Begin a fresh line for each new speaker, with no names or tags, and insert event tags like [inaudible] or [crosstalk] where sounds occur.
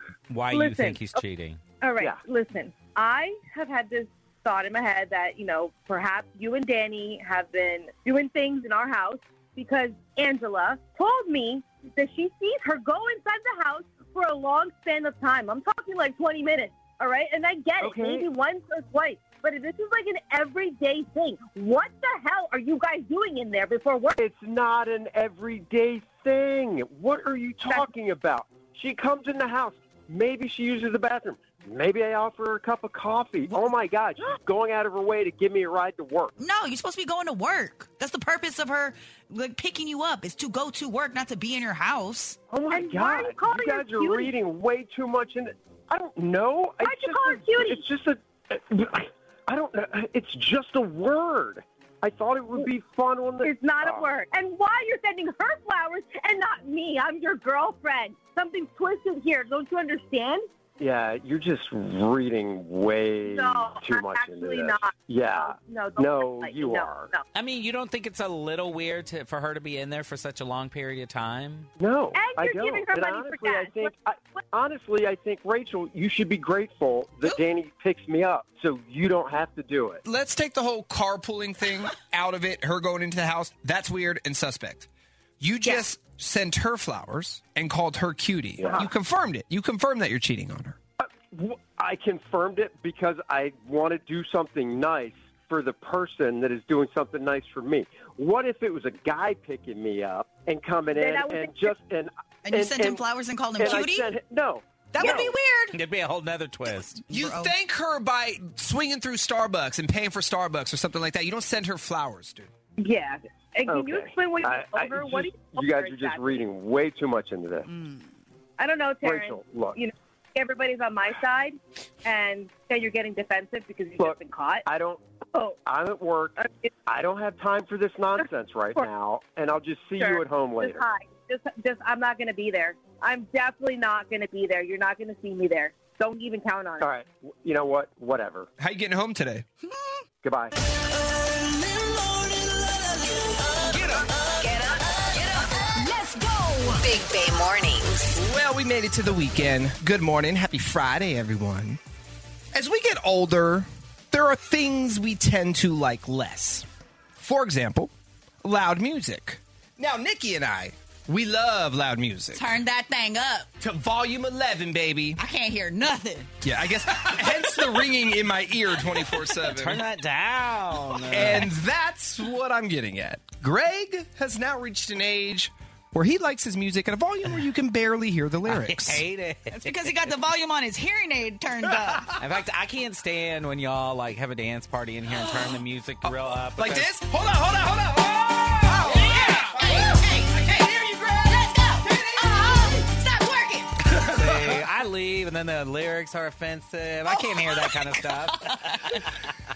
why you
Listen,
think he's cheating.
All right,
Yeah.
listen. I have had this thought in my head that, you know, perhaps you and Danny have been doing things in our house because Angela told me that she sees her go inside the house for a long span of time. I'm talking like 20 minutes, all right? And I get
Okay.
it, maybe once or twice. But if this is like an everyday thing, what the hell are you guys doing in there before work?
It's not an everyday thing. What are you talking about? She comes in the house. Maybe she uses the bathroom. Maybe I offer her a cup of coffee. Oh my God, she's going out of her way to give me a ride to work.
No, you're supposed to be going to work. That's the purpose of her like picking you up is to go to work, not to be in your house.
Oh my
And
God,
why are you calling her
guys are
cutie?
reading way too much into. I don't know. Why'd
you call her cutie?
It's just a. I don't know. It's just a word. I thought it would be fun on the.
It's not
Oh.
a word. And why you're sending her flowers and not me? I'm your girlfriend. Something's twisted here. Don't you understand?
Yeah, you're just reading way
No,
too
I'm
much into
actually
this.
not.
Yeah.
No, don't
No,
gaslight me.
you
No,
are.
no.
I mean, you don't think it's a little weird to, for her to be in there for such a long period of time?
No,
And
I
you're
don't.
giving her
and
money for
honestly, I
gas.
think I, honestly, I think Rachel, you should be grateful
[gasps]
that Danny picks me up, so you don't have to do it.
Let's take the whole carpooling [laughs] thing out of it, her going into the house. That's weird and suspect. You just sent her flowers and called her cutie. You confirmed it. You confirmed that you're cheating on her.
Wh- I confirmed it because I want to do something nice for the person that is doing something nice for me. What if it was a guy picking me up and coming
Then
in
I would
and
think-
just and
And you sent him flowers and called him
and I
cutie?
sent- no,
that
no.
would be weird.
There'd be a whole nother twist.
You
Bro.
thank her by swinging through Starbucks and paying for Starbucks or something like that. You don't send her flowers, dude.
Yeah. And can you
Okay.
explain what you
I- I-
over?
it's
what do
just-
you,
you guys
over
are just
exactly?
reading way too much into this.
I don't know, Terrence.
Rachel, look.
You know, everybody's on my side, and then you're getting defensive because you've
Look.
just been caught.
I don't.
Oh,
I'm at work.
okay,
I don't have time for this nonsense right
Sure.
now, and I'll just see you
Sure.
at home
just
later.
hi. Just, just, I'm not going to be there. I'm definitely not going to be there. You're not going to see me there. Don't even count on it.
All right. w- You know what? Whatever.
How you getting home today?
Goodbye.
Get up, get up.
Let's go.
Big Bay Mornings.
Well, we made it to the weekend. Good morning. Happy Friday, everyone. As we get older, there are things we tend to like less. For example, loud music. Now, Nikki and I We love loud music.
Turn that thing up.
To volume 11, baby.
I can't hear nothing.
Yeah, I guess. hence the ringing in my ear 24 7.
Turn that [laughs] down.
And that's what I'm getting at. Greg has now reached an age where he likes his music at a volume where you can barely hear the
[laughs]
lyrics.
I hate it.
That's because he got the volume on his hearing aid turned up.
In fact, I can't stand when y'all like have a dance party in here and turn the music real up.
Like
because-
this? Hold on, hold on, hold on. Oh, yeah. I can't hear you, Greg.
See, I leave, and then the lyrics are offensive. I can't hear that kind of stuff.